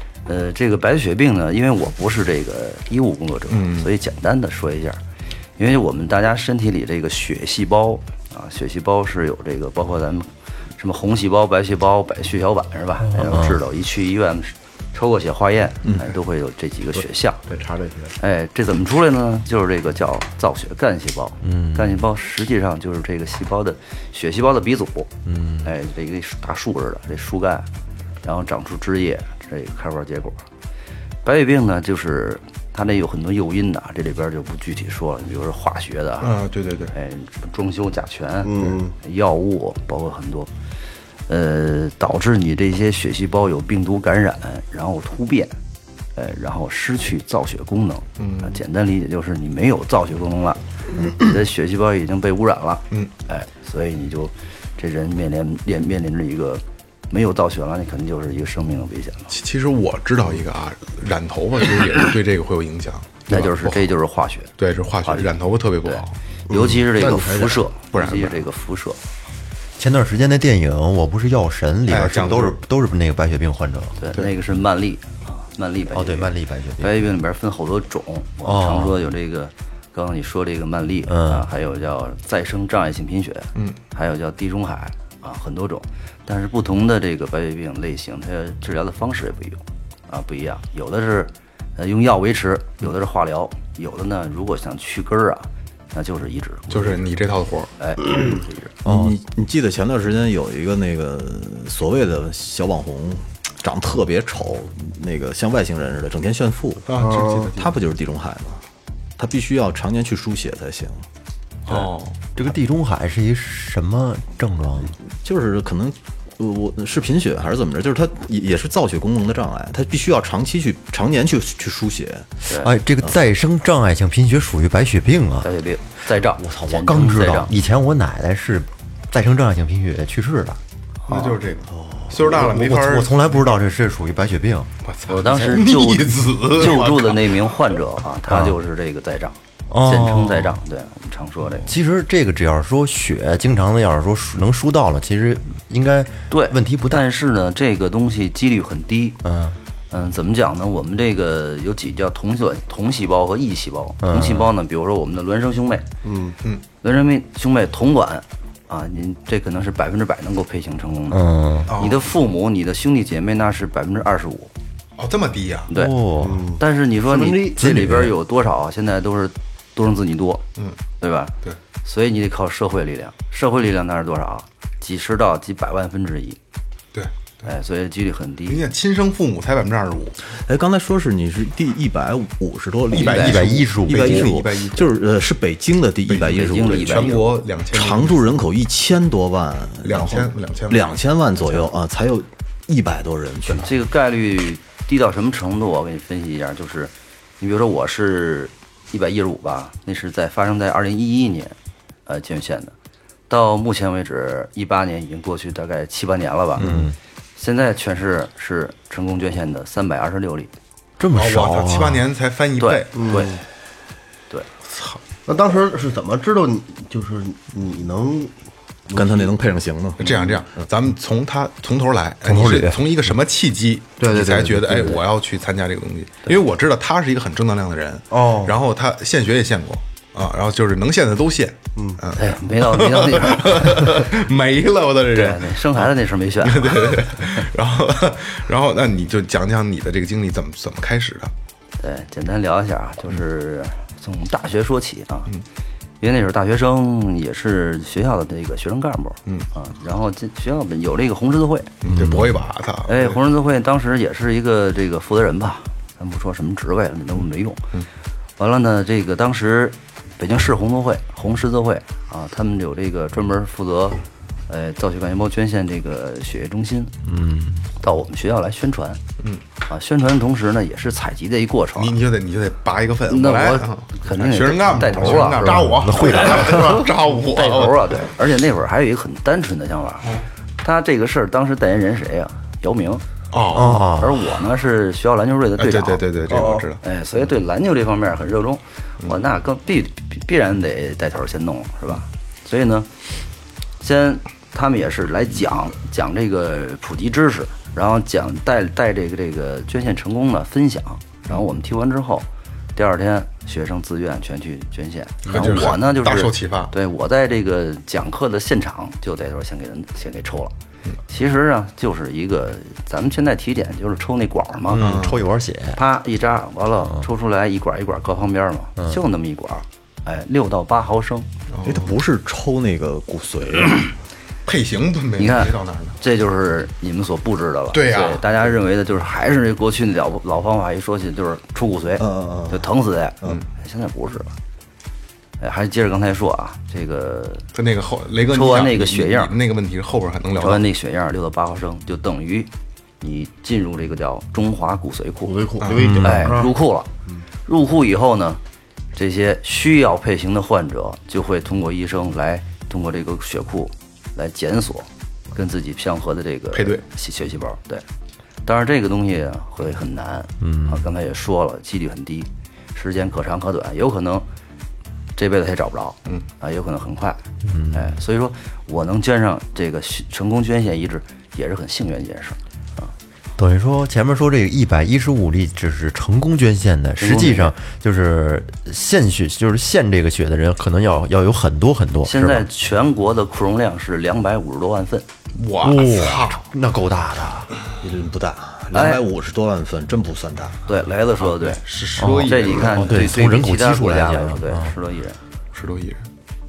呃，这个白血病呢，因为我不是这个医务工作者，嗯所以简单的说一下，因为我们大家身体里这个血细胞啊，血细胞是有这个，包括咱们什么红细胞、白细胞、白血小板是吧？大家都知道，一去医院抽个血化验，哎，都会有这几个血项。得查这些。哎，这怎么出来呢？就是这个叫造血干细胞。嗯，干细胞实际上就是这个细胞的血细胞的鼻祖。嗯，哎，这一个大树似的，这树干，然后长出枝叶，这个开花结果。白血病呢，就是它那有很多诱因的啊，这里边就不具体说了。比如说化学的啊，啊，对对对，哎，装修甲醛，嗯，药物，包括很多，呃，导致你这些血细胞有病毒感染，然后突变，呃，然后失去造血功能。嗯，简单理解就是你没有造血功能了，你的血细胞已经被污染了，嗯，哎，所以你就这人面临面面临着一个没有造血了，你肯定就是一个生命的危险了。其其实我知道一个啊，染头发其实也是对这个会有影响，那就是这就是化学，对是化学，染头发特别不好。尤其是这个辐射，不然。尤其是这个辐射，前段时间那电影《我不是药神》里边哎是不是都是都是那个白血病患者。对，那个是曼丽啊，曼丽白血哦，对，病曼丽白血病。白血病里边分好多种，我们常说有这个，刚刚你说这个曼丽啊，还有叫再生障碍性贫血，嗯，还有叫地中海啊，很多种。但是不同的这个白血病类型，它治疗的方式也不一样啊，不一样。有的是呃用药维持，有的是化疗，有的呢如果想去根儿啊，那就是移植，就是你这套活儿，哎，移植。你你记得前段时间有一个那个所谓的小网红，长得特别丑，那个像外星人似的，整天炫富啊，他不就是地中海吗？他必须要常年去输血才行，哦，这个地中海是一什么症状？就是可能。我我是贫血还是怎么着？就是他也也是造血功能的障碍，他必须要长期去常年去去输血。哎，这个再生障碍性贫血属于白血病啊！白血病再障，我操，我刚知道，以前我奶奶是再生障碍性贫血去世的。那就是这个，岁数大了没法儿我我从来不知道这是属于白血病。我操我当时救 子救助的那名患者啊，他就是这个在障，哦简称在障，对我们常说这个。其实这个只要是说血经常的，要是说输能输到了，其实应该对，问题不大。但是呢，这个东西几率很低。嗯嗯，怎么讲呢？我们这个有几叫同卵同细胞和异细胞。同细胞呢，比如说我们的孪生兄妹，嗯嗯，孪生妹兄妹同卵啊，您这可能是百分之百能够配型成功的。嗯，你的父母、你的兄弟姐妹那是百分之二十五，哦这么低呀？对。哦，但是你说你这里边有多少啊？现在都是独生子女多，嗯，对吧？对，所以你得靠社会力量，社会力量那是多少啊？几十到几百万分之一，对，哎，所以几率很人低。家亲生父母才百分之二十五，哎，刚才说是你是第一百五十多例，100 115一百一十五，115就是呃是北京的第一百一十五例北京的一，百全国两千常住人口一千多万，两千两千万两千万左右啊，才有一百多人去。这个概率低到什么程度？我给你分析一下，就是你比如说我是一百一十五吧，那是在发生在二零一一年，呃捐献的，到目前为止一八年已经过去大概七八年了吧，嗯，现在全市是成功捐献的三百二十六例，这么哦，少七八年才翻一对倍，对对，那当时是怎么知道你就是你能跟他那能配上型呢？这样这样，咱们从他从头来，哎从头捋你是从一个什么契机，对对对你才觉得哎我要去参加这个东西？因为我知道他是一个很正能量的人哦。然后他献血也献过啊，然后就是能献的都献，嗯哎，没到没到那阵儿，没了我的这生孩子那事儿没选，对对对，然后然后那你就讲讲你的这个经历怎么怎么开始的？对，简单聊一下啊，就是从大学说起啊，因为那时候大学生也是学校的这个学生干部，嗯啊，然后这学校有这个红十字会，你得搏一把，操！哎，红十字会当时也是一个这个负责人吧，咱不说什么职位了，那都没用。完了呢，这个当时北京市红十字会、红十字会啊，他们有这个专门负责，呃，造血干细胞捐献这个血液中心，嗯，到我们学校来宣传，嗯，啊，宣传的同时呢，也是采集的一过程。你你就得你就得拔一个粪，那我来。啊肯定得学生干部带头啊。扎我，会长 是吧？扎我，带头啊，对，而且那会儿还有一个很单纯的想法，他这个事儿当时代言人谁呀、姚明，哦，而我呢是学校篮球队的哎队长，对对对对，这个我知道。哎，所以对篮球这方面很热衷，我那更必必必然得带头先弄，是吧？所以呢，先他们也是来讲讲这个普及知识，然后讲带带这个这个捐献成功的分享，然后我们听完之后，第二天学生自愿全去捐献，然后我呢就是大受启发对我在这个讲课的现场就带头先给人先给抽了。其实啊，就是一个咱们现在体检就是抽那管儿嘛，嗯，抽一管血，啪一扎，完了抽出来一管一管搁旁边嘛，就那么一管，哎，六到八毫升，哎，它不是抽那个骨髓，配型都没你看没到那儿呢。这就是你们所不知的了。对呀。大家认为的就是还是那过去那老老方法，一说起就是出骨髓，嗯嗯嗯。就疼死的。嗯，现在不是了。哎，还是接着刚才说啊，这个跟那个后雷哥，你抽完那个血样那个问题后边还能聊到抽完。那血样六到八毫升，就等于你进入这个叫中华骨髓库。骨髓库哎，入库了。入库以后呢，这些需要配型的患者就会通过医生来通过这个血库来检索跟自己相合的这个配对血血细胞。对，但是这个东西会很难，嗯啊，刚才也说了，几率很低，时间可长可短，有可能这辈子他也找不着，嗯啊，有可能很快，嗯，哎，所以说我能捐上这个血成功捐献移植也是很幸运的一件事啊。等于说前面说这个一百一十五例只是成功捐献的，实际上就是献血，就是献这个血的人可能要要有很多很多。现在全国的库容量是两百五十多万份，我操！，那够大的。嗯不大，两百五十多万份，真不算大。对，雷子说的对，是十多亿这你看哦对对从人口基数来讲对啊，十多亿人，十多亿人，